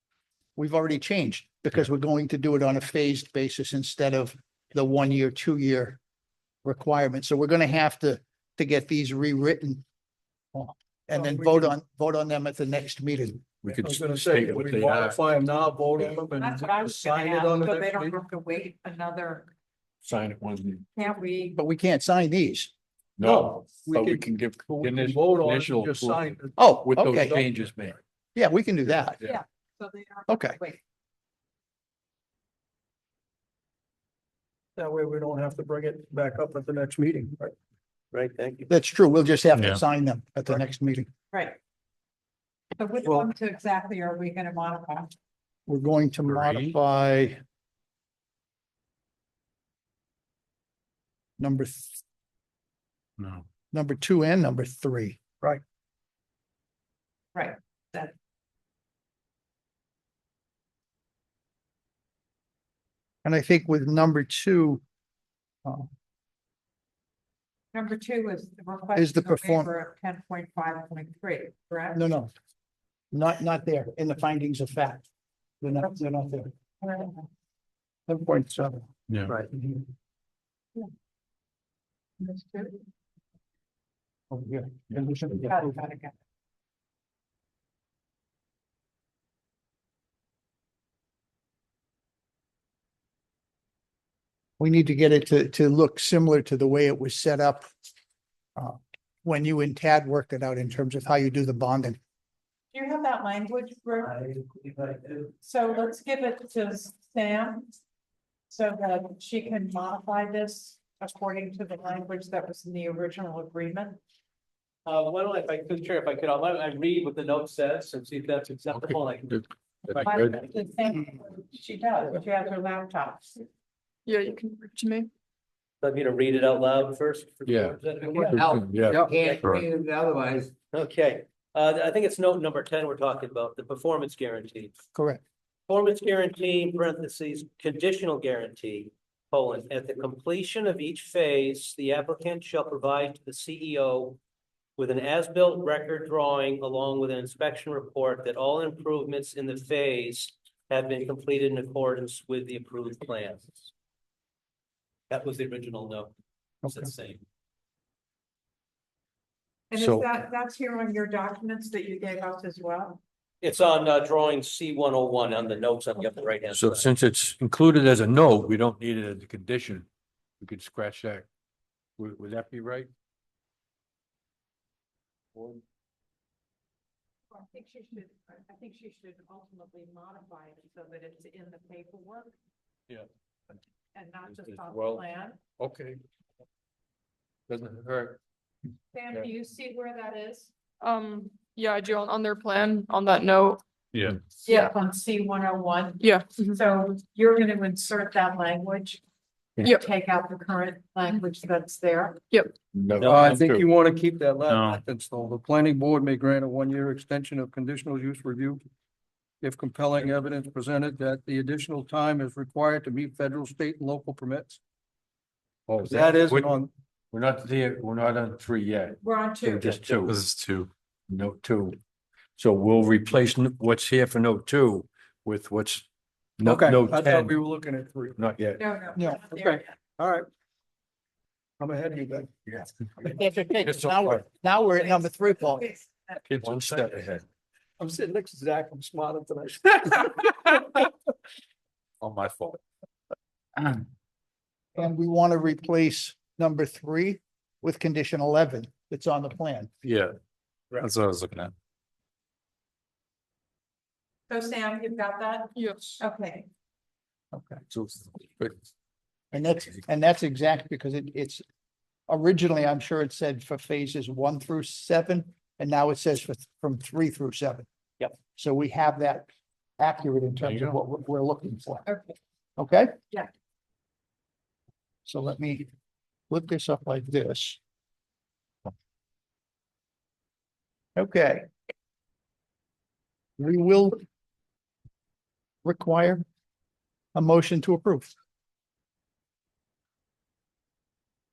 we've already changed because we're going to do it on a phased basis instead of the one-year, two-year requirement. So we're going to have to, to get these rewritten uh, and then vote on, vote on them at the next meeting. We I could was gonna say, state can what we they are, modify them now, vote on them That's what I and was gonna sign it on ask, the so they next don't meeting? have to wait another, sign it one, can't we? But we can't sign these. no, we but we could- can give But we can initial- Vote on, it initial and just approval. sign it. Oh, with those okay. changes made. Yeah, we can do that. So they don't Okay. wait. That way we don't have to bring it back up at the next meeting, right? Right, thank you. That's true. We'll just have Yeah. to sign them at the next meeting. Right. So which Well- one to exactly are we gonna modify? We're going to Three. modify number, th- No. number two and number three. Right, that. And I think with number two uh, Number two is the request. Is the perform- Ten point five point three, correct? no, no. Not, not there in the findings of fact. They're not, they're not there. Seven point seven. Yeah. Right. That's two. over here. Condition- yeah, Got it, got it, got it. We need to get it to, to look similar to the way it was set up uh, when you and Tad worked it out in terms of how you do the bonding. Do you have that language, Ru? So let's give it to Sam. So that she can modify this according to the language that was in the original agreement. Uh, why don't I, if I could, sure, if I could, I'll, let- I read what the note says and see if that's acceptable, like. Good. That's Why- good. the same- She does, she has her laptop. Yeah, you can reach me. Let me to read it out loud first. Yeah. Does that Good work? thing, Yeah, Can't Sure. read it otherwise. Okay, uh, I think it's note number ten we're talking about, the performance guarantee. Correct. Performance guarantee, in parentheses, conditional guarantee, colon, at the completion of each phase, the applicant shall provide to the CEO with an as-built record drawing along with an inspection report that all improvements in the phase have been completed in accordance with the approved plans. That was the original note. It's the Okay. same. And is So- that, that's here on your documents that you gave us as well? It's on uh, drawing C one oh one on the notes on the upper right-hand so side. since it's included as a note, we don't need it as a condition. We could scratch that. Would, would that be right? I think she should, I think she should ultimately modify it so that it's in the paperwork. Yeah. And not It's- just it's on the well- plan. Okay. Doesn't hurt. Sam, Yeah. do you see where that is? Um, yeah, I do on, on their plan, on that note. Yeah. Yeah. On C one oh one. Yeah. Mm-hmm. So you're gonna insert that language? and Yep. Take out the current language that's there. No, Uh, I think you want to keep that No. last sentence, though. The planning board may grant a one-year extension of conditional use review if compelling evidence presented that the additional time is required to meet federal, state, and local permits. Oh, That is We're on, we're not there, we're not on three yet, We're on so two. just two. This is two. note two. So we'll replace n- what's here for note two with what's no, okay, note I thought we ten, were looking at three. not yet. No, no. No. we're not there Okay. All right. I'm ahead of you, Ben. Yeah. It's Now we're, now we're at number three, Paul. yet. It's one step ahead. I'm sitting next to Zach. I'm smarter tonight. All my fault. And we want to replace number three with condition eleven that's on the plan. Yeah. That's what I was looking at. So Sam, you've got that? Yes. Okay. Okay. So, but And that's, and that's exact because it, it's originally, I'm sure it said for phases one through seven, and now it says for, from three through seven. Yep. So we have that accurate in There you terms of go. what we're- we're looking for. Okay. Okay? Yeah. So let me flip this up like this. Okay. We will require a motion to approve.